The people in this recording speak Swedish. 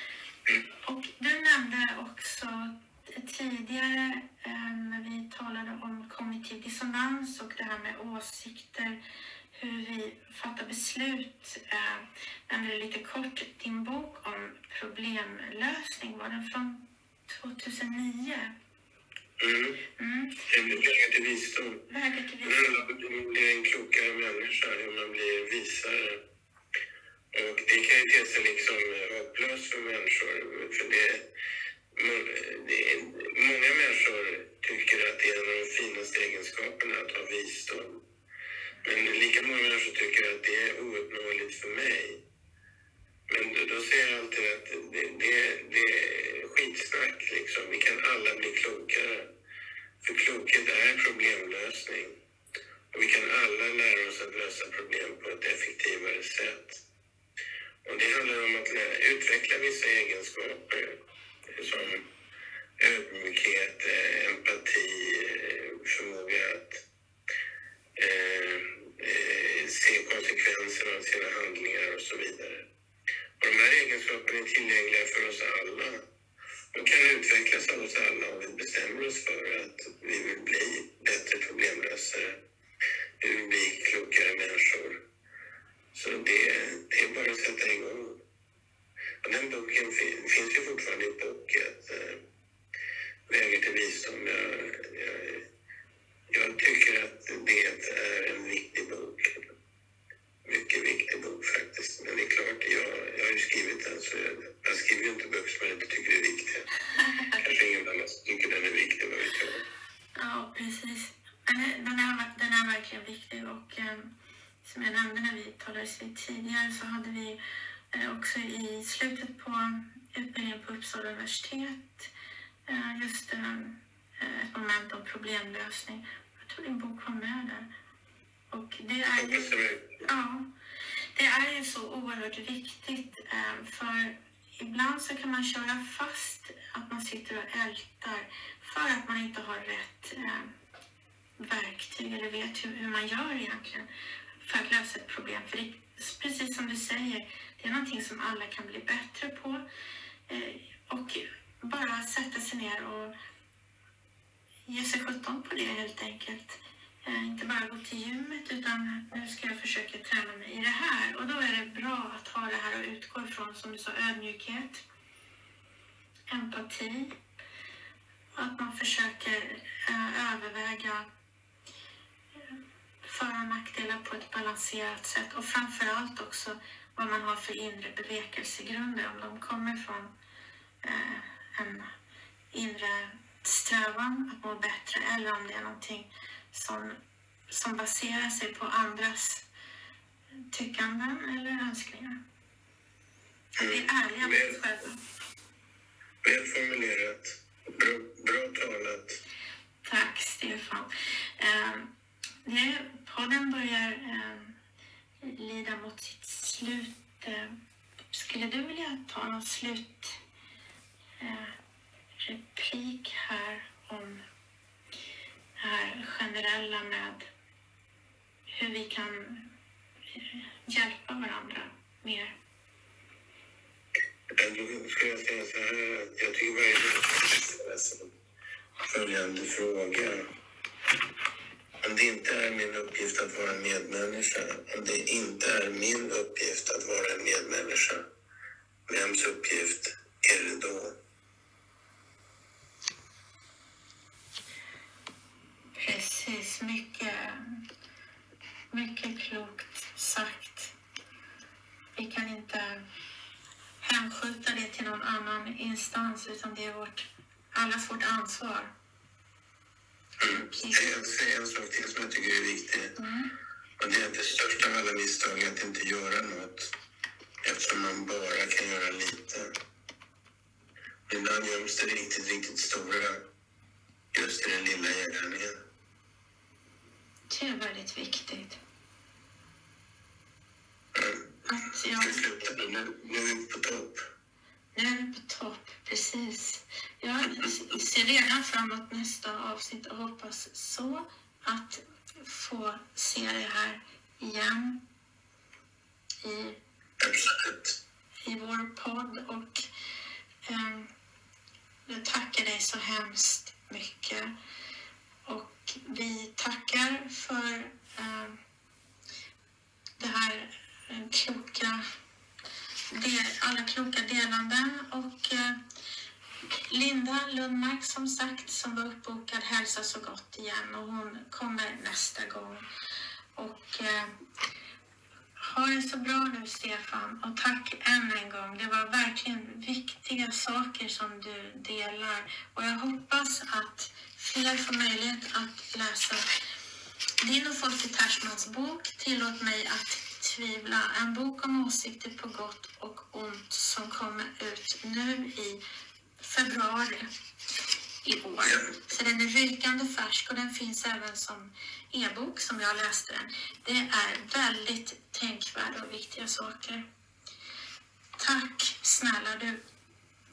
Och du nämnde också tidigare eh, när vi talade om kognitiv dissonans och det här med åsikter, hur vi fattar beslut. Eh, nämnde lite kort din bok om problemlösning. Var den från 2009? Mm. Mm. Vägen till visdom. Vägen till visdom. man blir en klokare människa, man blir visare. Och det kan ju te sig liksom hopplöst för människor. För det, det, många människor tycker att det är en av de finaste egenskaperna att ha visdom. Men lika många människor tycker att det är ouppnåeligt för mig. Men då, då säger jag alltid att det, det, det är skitsnack liksom. Vi kan alla bli klokare. För klokhet är problemlösning. Och vi kan alla lära oss att lösa problem på ett effektivare sätt. Och det handlar om att eh, utveckla vissa egenskaper eh, som ödmjukhet, eh, empati, förmåga att eh, se konsekvenserna av sina handlingar och så vidare. Och de här egenskaperna är tillgängliga för oss alla De kan utvecklas av oss alla om vi bestämmer oss för att vi vill bli bättre problemlösare. Vi vill bli klokare människor. Så det, det är bara att sätta igång. Och den boken fin, finns ju fortfarande i pocket. Eh, Vägar till visdom. Jag, jag, jag tycker att det är en viktig bok. Mycket viktig bok faktiskt. Men det är klart, jag, jag har ju skrivit den så jag, jag skriver ju inte böcker som jag inte tycker är viktiga. Kanske ingen annan tycker den är viktig, vad vet jag. Ja, precis. Den är, den som jag nämnde när vi talades vid tidigare så hade vi eh, också i slutet på utbildningen på Uppsala universitet eh, just eh, ett moment om problemlösning. Jag tror din bok var med där. Och det är ju, ja, det är ju så oerhört viktigt för ibland så kan man köra fast att man sitter och ältar för att man inte har rätt verktyg eller vet hur, hur man gör egentligen för att lösa ett problem. För det, precis som du säger, det är någonting som alla kan bli bättre på. Eh, och bara sätta sig ner och ge sig sjutton på det helt enkelt. Eh, inte bara gå till gymmet utan nu ska jag försöka träna mig i det här. Och då är det bra att ha det här och utgå ifrån, som du sa, ödmjukhet, empati. Att man försöker eh, överväga för och nackdelar på ett balanserat sätt och framför allt också vad man har för inre bevekelsegrunder, om de kommer från eh, en inre strävan att må bättre eller om det är någonting som, som baserar sig på andras tyckanden eller önskningar. Vi är ärliga mot oss själva. Väl formulerat. Bra, bra talat. Tack, Stefan. Eh, nu podden börjar eh, lida mot sitt slut. Eh, skulle du vilja ta någon slutreplik eh, här om det här generella med hur vi kan eh, hjälpa varandra mer? Då ska jag säga så här att jag tycker varje dag följande fråga. Om det inte är min uppgift att vara en medmänniska, om det inte är min uppgift att vara en medmänniska, vems uppgift är det då? Precis, mycket, mycket klokt sagt. Vi kan inte hänskjuta det till någon annan instans utan det är vårt, allas vårt ansvar. Säga en sak till som jag tycker är viktig. Mm. Och det är att det största av alla misstag är att inte göra något eftersom man bara kan göra lite. Ibland göms det riktigt, riktigt stora just i den lilla gärningen. Det är väldigt viktigt. Mm. Att jag... Ska sluta nu? Nu är vi på topp. Nu är vi på topp, precis. Jag ser redan fram emot nästa avsnitt och hoppas så att få se det här igen i, i vår podd. Och eh, jag tackar dig så hemskt mycket. Och vi tackar för eh, det här kloka alla kloka delanden och eh, Linda Lundmark som sagt som var uppbokad hälsar så gott igen och hon kommer nästa gång. Och eh, ha det så bra nu Stefan och tack än en gång. Det var verkligen viktiga saker som du delar och jag hoppas att fler får möjlighet att läsa din och Folke Tersmans bok Tillåt mig att tvivla. En bok om åsikter på gott och ont som kommer ut nu i februari i år. Så den är rykande färsk och den finns även som e-bok som jag läste den. Det är väldigt tänkvärda och viktiga saker. Tack snälla du.